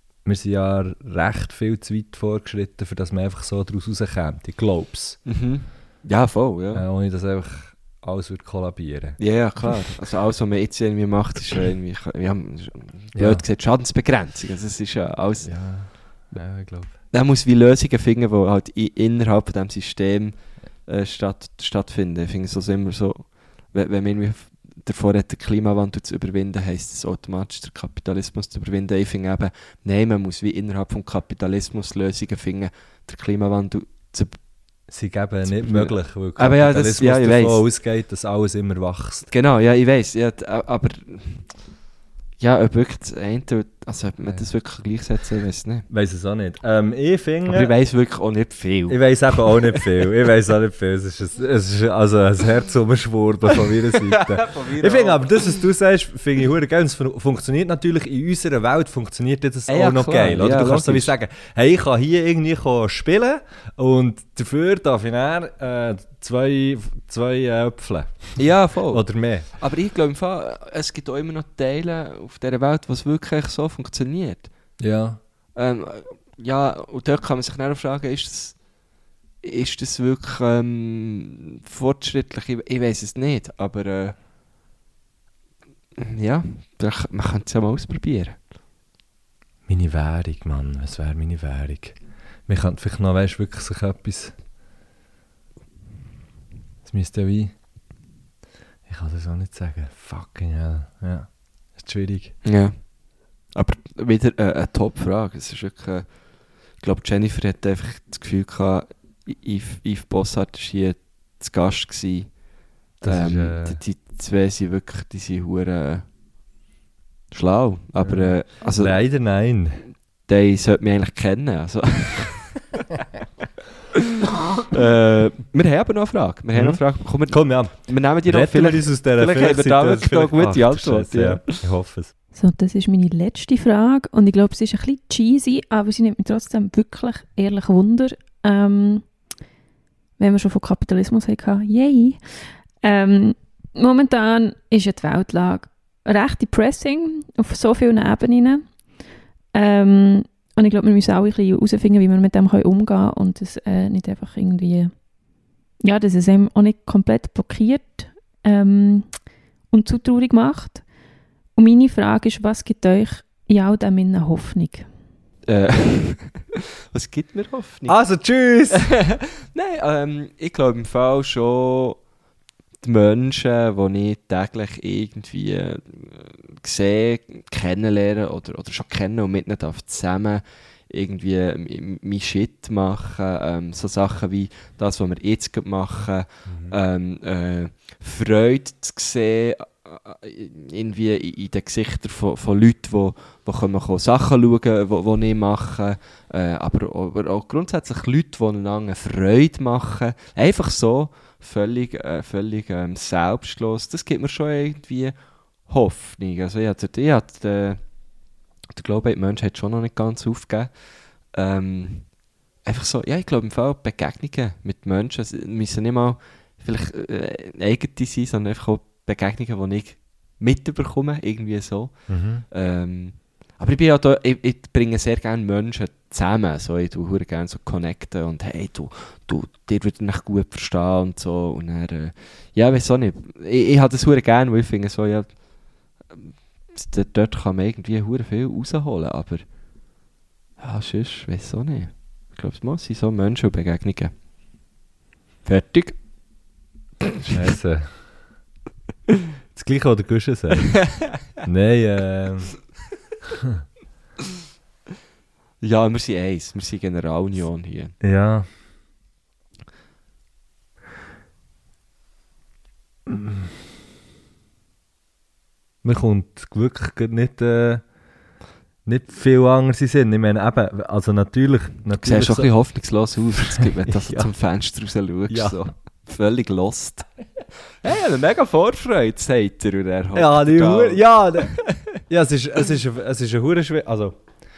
wir sind ja recht viel zu weit vorgeschritten, für dass man einfach so daraus rauskommt. Ich glaube es. Ja, voll, Mhm. ja. Äh, ohne dass einfach alles wird kollabieren. Ja, ja, klar. Also alles, was man jetzt irgendwie macht, ist ja irgendwie, wir haben blöd Ja. gesagt, Schadensbegrenzung. Also es ist ja alles, Ja, ja ich glaube. man muss wie Lösungen finden, die halt i- innerhalb von diesem System äh, statt, stattfinden. Ich finde es also immer so, wenn, wenn man irgendwie davor hat, den Klimawandel zu überwinden, heisst es automatisch, den Kapitalismus zu überwinden. Ich finde eben, nein, man muss wie innerhalb des Kapitalismus Lösungen finden, den Klimawandel zu Sie geben nicht Beispiel- möglich, weil Aber ja, das- Kapitalismus ja, ich davon weiss. ausgeht, dass alles immer wächst. Genau, ja, ich weiß, ja, d- a- aber ja, ob wirklich das eine, also ob man das wirklich gleichsetzen, ich weiß nicht. Ich weiß es auch nicht. Ähm, ich finde... Aber ich weiß wirklich auch nicht viel. Ich weiß eben auch nicht viel. Ich weiß auch nicht viel. Es ist, ein, es ist also ein Herzumschwurben von meiner Seite. ich finde aber, das, was du sagst, finde ich hure geil. Und es fun funktioniert natürlich in unserer Welt, funktioniert das Ja, auch ja, noch klar. geil. Oder? Ja, du kannst so wie logisch. sagen, hey, ich kann hier irgendwie kommen spielen und dafür darf ich dann, äh, zwei, zwei äh, Äpfel ja, voll. oder mehr. Aber ich glaube im Fall, es gibt auch immer noch Teile auf dieser Welt, was wirklich so funktioniert. Ja. Ähm, ja, und dort kann man sich dann auch fragen, ist das, ist das wirklich ähm, fortschrittlich? Ich, ich weiß es nicht, aber äh, ja, da k- man kann es ja mal ausprobieren. Meine Währung, Mann. Was wäre meine Währung? Wir könnten vielleicht noch, weißt du, wirklich sich etwas. Das müsste ja wie. Ich kann das auch nicht sagen. Fucking hell. Ja. Ist schwierig. Ja. Aber wieder äh, eine Top-Frage. Es ist wirklich, äh, ich glaube, Jennifer hat einfach das Gefühl gehabt, Yves, Yves Bossart war hier zu Gast. Gewesen. Das ähm, ist, äh, die, die zwei sind wirklich, die sind hure äh, schlau. Aber Ja. äh, also, Leider nein. die sollte man eigentlich kennen. Also. äh, wir haben aber noch eine Frage. Wir haben Mhm. noch eine Frage. Komm, wir, Komm, ja. wir nehmen die noch. Retten wir Vielleicht, uns aus dieser vielleicht haben wir da Vielleicht- wirklich noch vielleicht- gute Ach, du Antwort, Scheiße, ja. Ich hoffe es. So, das ist meine letzte Frage und ich glaube, sie ist ein bisschen cheesy, aber sie nimmt mich trotzdem wirklich ehrlich Wunder. Ähm, wenn wir schon von Kapitalismus hatten, yay! Ähm, momentan ist ja die Weltlage recht depressing auf so vielen Ebenen. Ähm, und ich glaube, wir müssen auch ein bisschen herausfinden, wie wir mit dem können umgehen können und es äh, nicht einfach irgendwie, ja, dass es einem auch nicht komplett blockiert ähm, und zu traurig macht. Und meine Frage ist, was gibt euch in all dem Innen Hoffnung? äh, was gibt mir Hoffnung? Also, tschüss! Nein, ähm, ich glaube im Fall schon die Menschen, die ich täglich irgendwie äh, sehe, kennenlernen oder, oder schon kennen und mit ihnen darf zusammen irgendwie m- m- mein Shit machen, ähm, so Sachen wie das, was wir jetzt gerade machen, ähm, äh, Freude zu sehen, äh, irgendwie in in den Gesichtern von, von Leuten, die die kommen kommen Sachen schauen, die ich mache, äh, aber, auch- aber auch grundsätzlich Leute, die einander Freude machen. Einfach so, völlig, äh, völlig ähm, selbstlos. Das gibt mir schon irgendwie Hoffnung. Also ich hatte, ich hatte, äh, der Glaube an die Menschheit schon noch nicht ganz aufgegeben. Ähm, einfach so, ja, ich glaube im Fall Begegnungen mit Menschen es müssen nicht mal vielleicht äh, eigene sein, sondern einfach auch Begegnungen, die ich mitbekomme, irgendwie so. Mhm. Ähm, aber ich, bin ja da, ich, ich bringe sehr gerne Menschen zusammen. So, ich tue hure gerne so connecten und hey, du, du dir würde ich gut verstehen und so. Und dann, äh, ja, weiß auch nicht. Ich, ich habe das hure gerne, weil ich finde so, ja, ähm, d- dort kann man irgendwie hure viel rausholen, aber ja, sonst, weiß auch nicht. Ich glaube, es muss sind so Menschen und Begegnungen. Fertig. Scheiße. Das gleiche, was der Guschen sagt. Nein, ähm. Ja, wir sind eins. Wir sind Generalunion hier. Ja. Mir kommt wirklich gerade nicht, äh, nicht viel anderes in den Sinn. Ich meine, eben, also natürlich... Du siehst natürlich schon ein bisschen hoffnungslos aus, jetzt, wenn du so Ja. zum Fenster raus schaust. Ja. So. Völlig lost. Hey, ich habe mega Vorfreude, sagt er. Und er hockt Ja, die da. Hure, ja, ne- ja, es ist, es ist, es ist eine hure schwierige, also